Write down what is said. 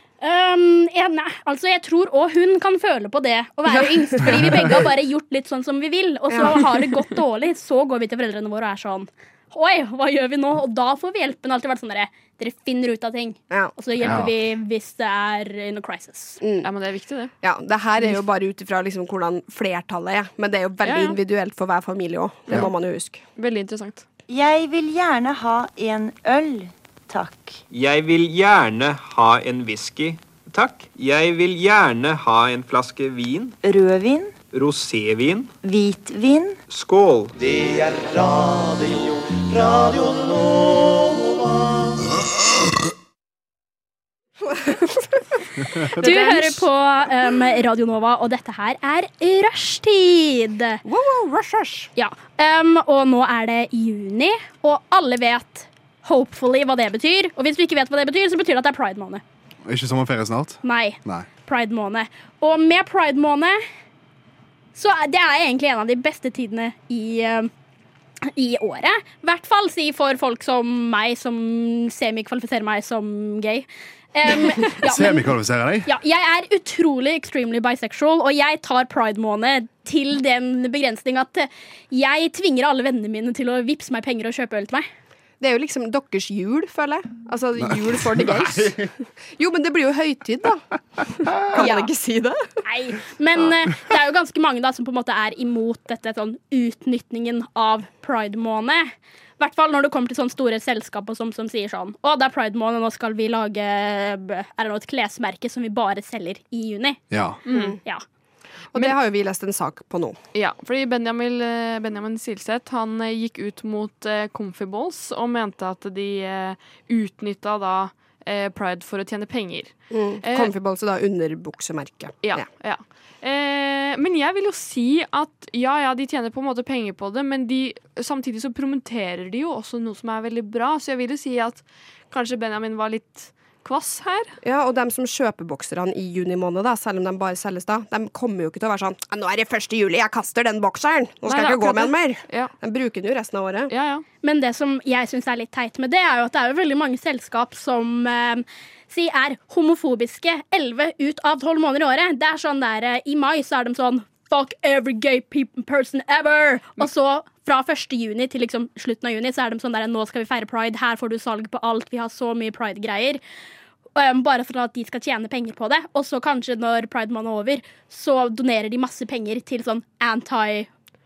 Um, ja, nei, altså Jeg tror òg hun kan føle på det å være yngst, fordi vi begge har bare gjort litt sånn som vi vil, og så Ja. har det gått dårlig. Så går vi til foreldrene våre og er sånn Oi, hva gjør vi nå? Og da får vi hjelp. Men det har alltid vært sånn derre Dere finner ut av ting. Ja. Og så hjelper Ja. vi hvis det er in a crisis. Ja, men det er viktig, det. ja. Det her er jo bare ut ifra liksom, hvordan flertallet er, men det er jo veldig Ja, ja. individuelt for hver familie òg. Det må man jo huske. Veldig interessant. Jeg vil gjerne ha en øl, takk. Jeg vil gjerne ha en whisky, takk. Jeg vil gjerne ha en flaske vin. Rødvin, Rosévin. hvitvin, Skål. Du hører på um, Radio Nova, og dette her er rushtid. Ja, um, og nå er det juni, og alle vet hopefully hva det betyr. Og hvis du ikke vet hva det betyr, så betyr det at det er pride måned. Ikke sommerferie snart? Nei, Nei. pride måned. Og med pride måned så er- det er egentlig en av de beste tidene i um, i året. I hvert fall si for folk som meg, som semikvalifiserer meg som gay. Um, ja, men- Semikvalifisere deg? ja, jeg er utrolig extremely bisexual, og jeg tar pride-måned til eh, den begrensning at jeg tvinger alle vennene mine til å vippse meg penger og kjøpe øl til meg. Det er jo liksom deres jul, føler jeg. Altså jul for the gays. Jo, men det blir jo høytid, da. Kan man ikke si det? Nei. Men eh, det er jo ganske mange da som på en måte er imot dette sånn utnytningen av pride-måned. I hvert fall når det kommer til sånne store selskaper som, som sier sånn Å, det er pride-måned, nå skal vi lage eh, er det noe, et klesmerke som vi bare selger i juni. Ja. Ja. Og det har jo vi lest en sak på nå. Ja, fordi Benjamin, eh, Benjamin Silseth han eh, gikk ut mot eh, Comfy Balls og mente at de eh, utnytta da eh, Pride for å tjene penger. Eh, Comfyballs er da underbuksemerket. Ja, Ja. ja. Eh, men jeg vil jo si at ja, ja, de tjener på en måte penger på det, men de, samtidig så promoterer de jo også noe som er veldig bra, så jeg vil jo si at kanskje Benjamin var litt kvass her. Ja, og dem som kjøper bokserne i juni måned, da, selv om de bare selges da, de kommer jo ikke til å være sånn «Ja, 'Nå er det 1. juli, jeg kaster den bokseren! Nå skal Nei, jeg det er ikke gå med den akkurat mer!' Ja, De bruker den jo resten av året. ja. ja. Men det som jeg syns er litt teit med det, er jo at det er jo veldig mange selskap som eh, si er homofobiske 11 ut av 12 måneder i året. Det er sånn der, eh, I mai så er de sånn Fuck every gay pe- person ever! Og så fra 1. juni til liksom slutten av juni så er de sånn der Nå skal vi feire pride, her får du salg på alt, vi har så mye pride-greier. Um, bare for at de skal tjene penger på det. Og så kanskje når pride måned er over, så donerer de masse penger til sånn Men anti-gay